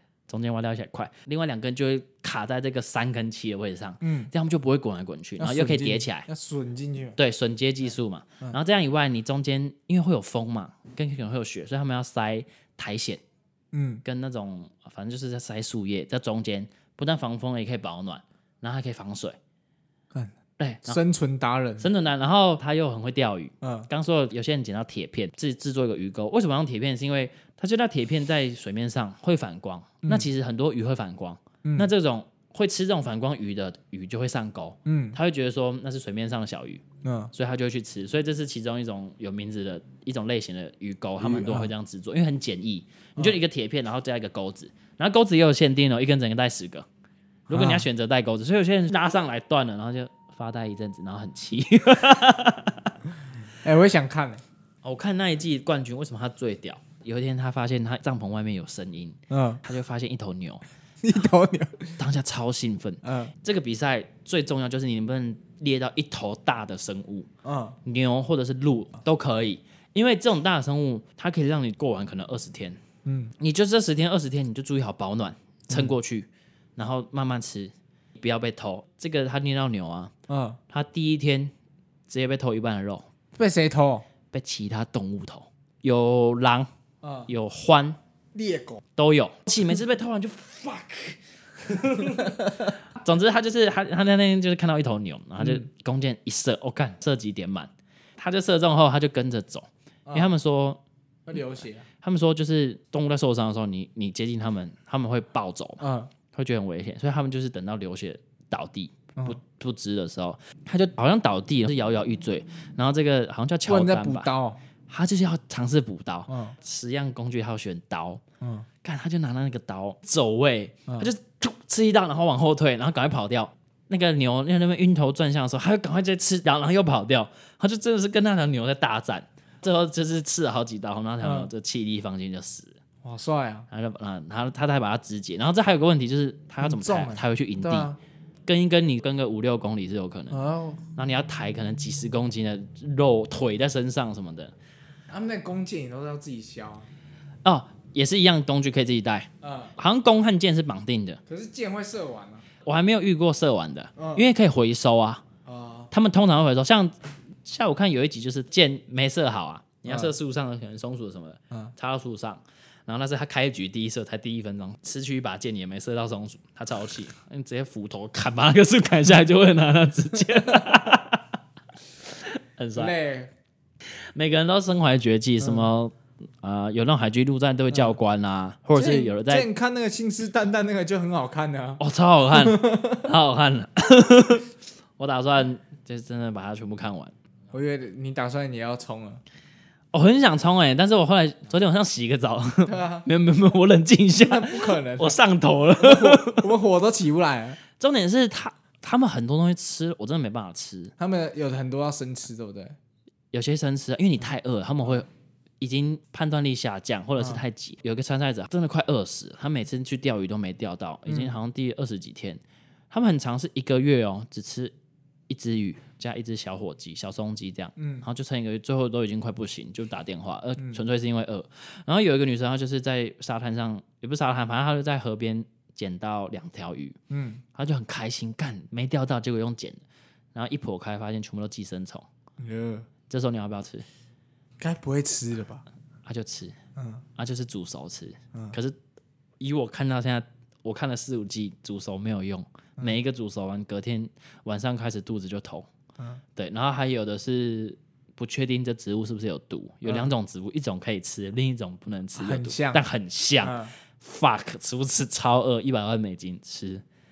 中间挖掉一小块，另外两根就会卡在这个三跟七的位置上，嗯，这样它们就不会滚来滚去，然后又可以叠起来。要损进去，对，榫接技术嘛，嗯然后这样以外，你中间因为会有风嘛，跟可能会有雪，所以他们要塞苔藓嗯跟那种，反正就是在塞树叶在中间，不但防风也可以保暖，然后还可以防水干。对，然后嗯生存达人，生存难，然后他又很会钓鱼，嗯刚说有些人捡到铁片，自己制作一个鱼钩。为什么用铁片？是因为它就那铁片在水面上会反光，那其实很多鱼会反光。嗯那这种会吃这种反光鱼的鱼就会上钩，嗯他会觉得说那是水面上的小鱼，嗯所以他就会去吃。所以这是其中一种有名字的一种类型的鱼钩，他们很多人会这样制作，因为很简易，你就一个铁片，然后加一个钩子，然后钩子也有限定哦，一根整个带十个。如果你要啊选择带钩子，所以有些人拉上来断了，然后就发呆一阵子，然后很气。哎，我也想看，哎哦我看那一季冠军为什么他最屌？有一天他发现他帐篷外面有声音，嗯，他就发现一头牛，一头 牛，当下超兴奋。嗯这个比赛最重要就是你能不能猎到一头大的生物，嗯牛或者是鹿都可以，因为这种大的生物它可以让你过完可能二十天，嗯，你就这十天二十天你就注意好保暖，撑过去，然后慢慢吃，不要被偷。这个他猎到牛啊，嗯，他第一天直接被偷一半的肉，被谁偷？被其他动物偷，有狼，嗯有獾。猎狗，都有。起每次被偷完就 fuck。总之，他就是他，他那天就是看到一头牛，然后就弓箭一射，我、看射击点满，他就射中后，他就跟着走，啊因为他们说，会流血，啊他们说就是动物在受伤的时候，你你接近他们，他们会暴走，嗯会觉得很危险，所以他们就是等到流血倒地嗯不不知的时候，他就好像倒地了，是摇摇欲坠，然后这个好像叫不乔然在丹补吧，刀，他就是要尝试补刀，嗯十样工具他要选刀，嗯看他就拿那个刀走位，他就突吃一刀，然后往后退，然后赶快跑掉。那个牛在那边晕头转向的时候，他就赶快再吃一刀，然后又跑掉。他就真的是跟那条牛在大战，最后就是吃了好几刀，然后那条牛嗯就气力放尽就死了。哇，帅啊，然后就啊，他他才把它肢解。然后这还有个问题就是，他要怎么很重抬？欸抬回去营对地，嗯啊，跟一跟你跟个五六公里是有可能。哦，然后你要抬可能几十公斤的肉腿在身上什么的他们那弓箭也都是要自己削啊，哦，也是一样工具可以自己带，嗯，好像弓和箭是绑定的。可是箭会射完啊，我还没有遇过射完的，嗯因为可以回收啊。哦，他们通常会回收，像下午看有一集就是箭没射好啊，你要射树上的，可能松鼠什么的，嗯插到树上。然后那是他开局第一射，才第一分钟，失去一把箭也没射到松鼠，他超气，你直接斧头砍把那个树砍下来，就会拿那支箭， 很不帅。累，每个人都身怀绝技，什么嗯呃，有那种海军陆战队教官啊，或者是有人在箭看那个信誓旦旦那个就很好看的啊，哦，超好看， 超好看的。 我打算就是真的把它全部看完。嗯 我以为你打算也要冲了，啊我很想冲哎、但是我后来昨天晚上洗个澡， 没有没有没有，我冷静一下，不可能，我上头了。 我们火都起不来啊了。重点是他他们很多东西吃，我真的没办法吃，他们有很多要生吃，对不对？有些生吃，啊因为你太饿了，他们会已经判断力下降，或者是太急。有一个参赛者真的快饿死了，他每次去钓鱼都没钓到，已经好像第二十几天。他们很长是一个月哦，只吃一只鱼加一只小火鸡、小松鸡这样，嗯然后就撑一个月，最后都已经快不行，就打电话，呃，纯粹是因为饿。然后有一个女生，她就是在沙滩上，也不是沙滩，反正她就在河边捡到两条鱼，嗯，她就很开心，干没钓到，结果用捡的，然后一剖开发现全部都寄生虫。呃，这时候你要不要吃？该不会吃了吧？他就吃，嗯嗯，他就是煮熟吃，可是以我看到现在，我看了四五季煮熟没有用，每一个煮熟完，隔天晚上开始肚子就痛，嗯嗯，对，然后还有的是不确定这植物是不是有毒，有两种植物，一种可以吃，另一种不能吃，有毒嗯很像但很像、嗯 f u c k 吃不吃超饿，一百万美金吃，